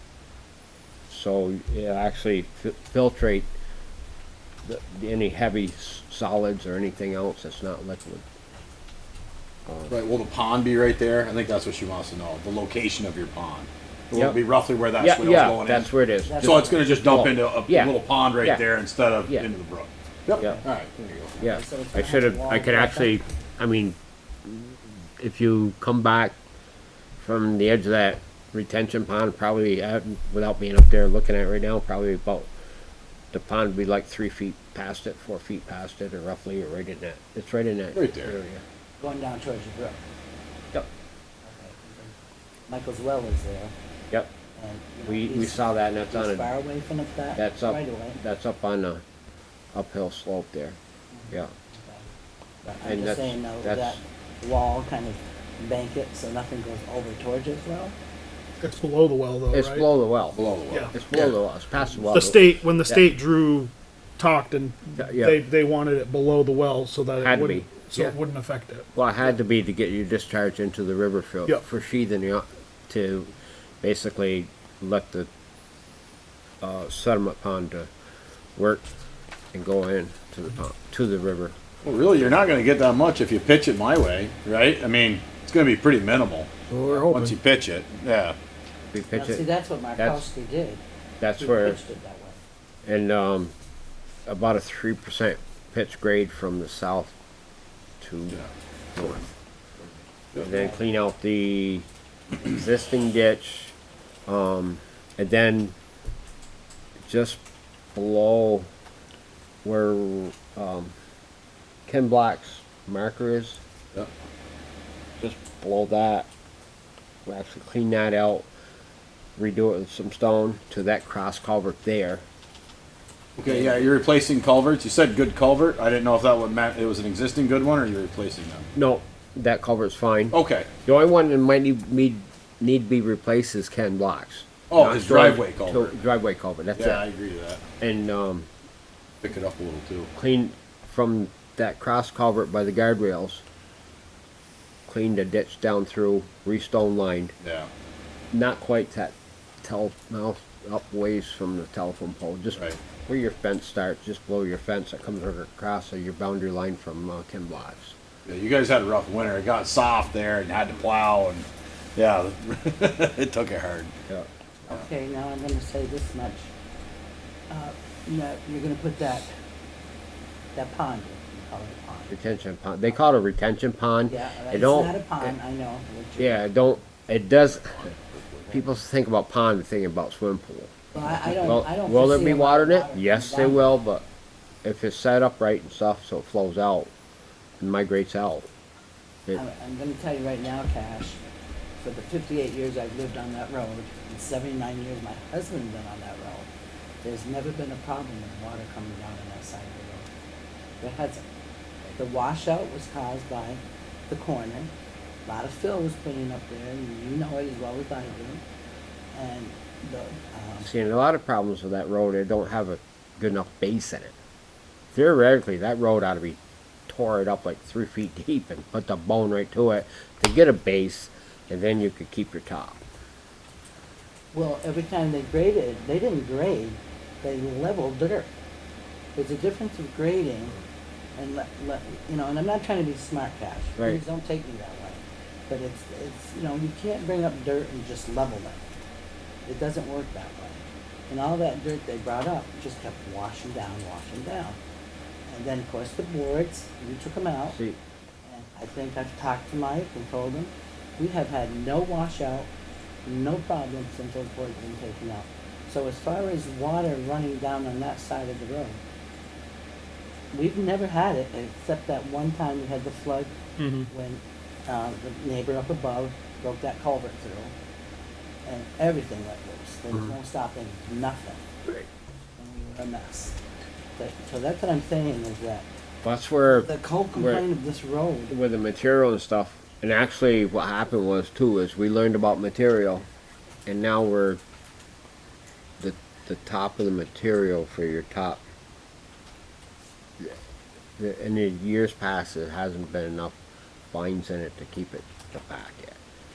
So it'll actually fi- filtrate the, any heavy s- solids or anything else that's not liquid. Right, will the pond be right there? I think that's what she wants to know, the location of your pond. It Yep. will be roughly where that Yeah, swale's yeah, going in. that's where it is. That's So it's gonna just dump into a Yeah. little pond Yeah. right there instead of Yeah. into the brook. Yeah. Yep, alright, there you go. Yeah, So it's I gonna should have have, a I could wall actually, I mean, if you come back from the edge of that retention pond, probably, uh, without being up there looking at it right now, probably about, the pond would be like three feet past it, four feet past it, or roughly, or right in that, it's right in that. Right there. area. Going down towards the brook. Yep, Okay. Michael's well is there. yep, and, you know, we, we he's- saw that, and that's he's on far a, away from the- that that's up, right away. that's up on a uphill slope there, yeah. But and I'm that's- just saying though, that that's- wall kind of bank it so nothing goes over towards it well. It's below the well, though, It's right? below the well, Below the well. Yeah. it's below the well, it's past the well. The state, when the state drew, talked, and Yeah, yeah. they, they wanted it below the well so that Had it to wouldn't, be, so it yeah. wouldn't affect it. Well, it had to be to get you discharged into the river for, Yep. for sheathing you, to basically let the uh, sediment pond to work and go in to the pond, to the river. Well, really, you're not gonna get that much if you pitch it my way, right? I mean, it's gonna be pretty minimal, So we're once you hoping. pitch it, yeah. We Now, pitch see, it, that's what Markowski did. that's He where, pitched it that way. and um, about a three percent pitch grade from the south to north. And then clean out the existing ditch, um, and then just below where, um, Ken Black's marker is, Yep. just below that, we actually clean that out, redo it with some stone to that cross culvert there. Okay, yeah, you're replacing culverts, you said good culvert, I didn't know if that would meant it was an existing good one or you're replacing them. No, that culvert's fine. Okay, The only one that might need, need, need to be replaced is Ken Black's. Oh, Not his George- driveway culvert. George- Driveway culvert, that's yeah, I it. agree with that, And, um, pick it up a little too. clean from that cross culvert by the guardrails, cleaned a ditch down through, re-stone lined, Yeah, not quite that tel, mouth up ways from the telephone pole, just Right. where your fence starts, just below your fence that comes across of your boundary line from, uh, Ken Black's. yeah. You guys had a rough winter. It got soft there and had to plow and yeah, it took it hard. Yeah. Okay, now I'm gonna say this much. Uh, no, you're gonna put that, that pond, you call it a pond. Retention pond, they call it a retention pond. Yeah, It it's don't- not a pond, I know. what you- Yeah, it don't, it does, people think about pond, they think about swim pool. Well, I, I Well, don't, I don't. will there foresee be a lot water in of it? Yes, they down will, but if it's set up right and stuff, so it flows out and migrates out. It- I'm, I'm gonna tell you right now, Cash, for the fifty-eight years I've lived on that road, and seventy-nine years my husband's been on that road, there's never been a problem with water coming down on that side of the road. There hasn't. The washout was caused by the corner, a lot of fill was putting up there, and you know it as well as I do. And the, um, Seeing a lot of problems with that road, it don't have a good enough base in it. Theoretically, that road ought to be tore it up like three feet deep and put the bone right to it to get a base, and then you could keep your top. well, every time they graded, they didn't grade, they leveled dirt. There's a difference of grading and let, let, you know, and I'm not trying to be smart cash. Right. Please don't take me that way. But it's, it's, you know, you can't bring up dirt and just level it. It doesn't work that way. And all that dirt they brought up just kept washing down, washing down. And then, of course, the boards, you took them out. See, And I think I've talked to Mike and told him, we have had no washout, no problems since those boards have been taken out. So as far as water running down on that side of the road, we've never had it, except that one time we had the flood Mhm. when, uh, the neighbor up above broke that culvert through. And everything went loose, there was no stopping, nothing. And we were a mess. But, so that's what I'm saying is that that's where. the whole complaint of this road with the material and stuff. And actually, what happened was too is we learned about material, and now we're the the top of the material for your top. The- In the years past, there hasn't been enough fines in it to keep it the back yet.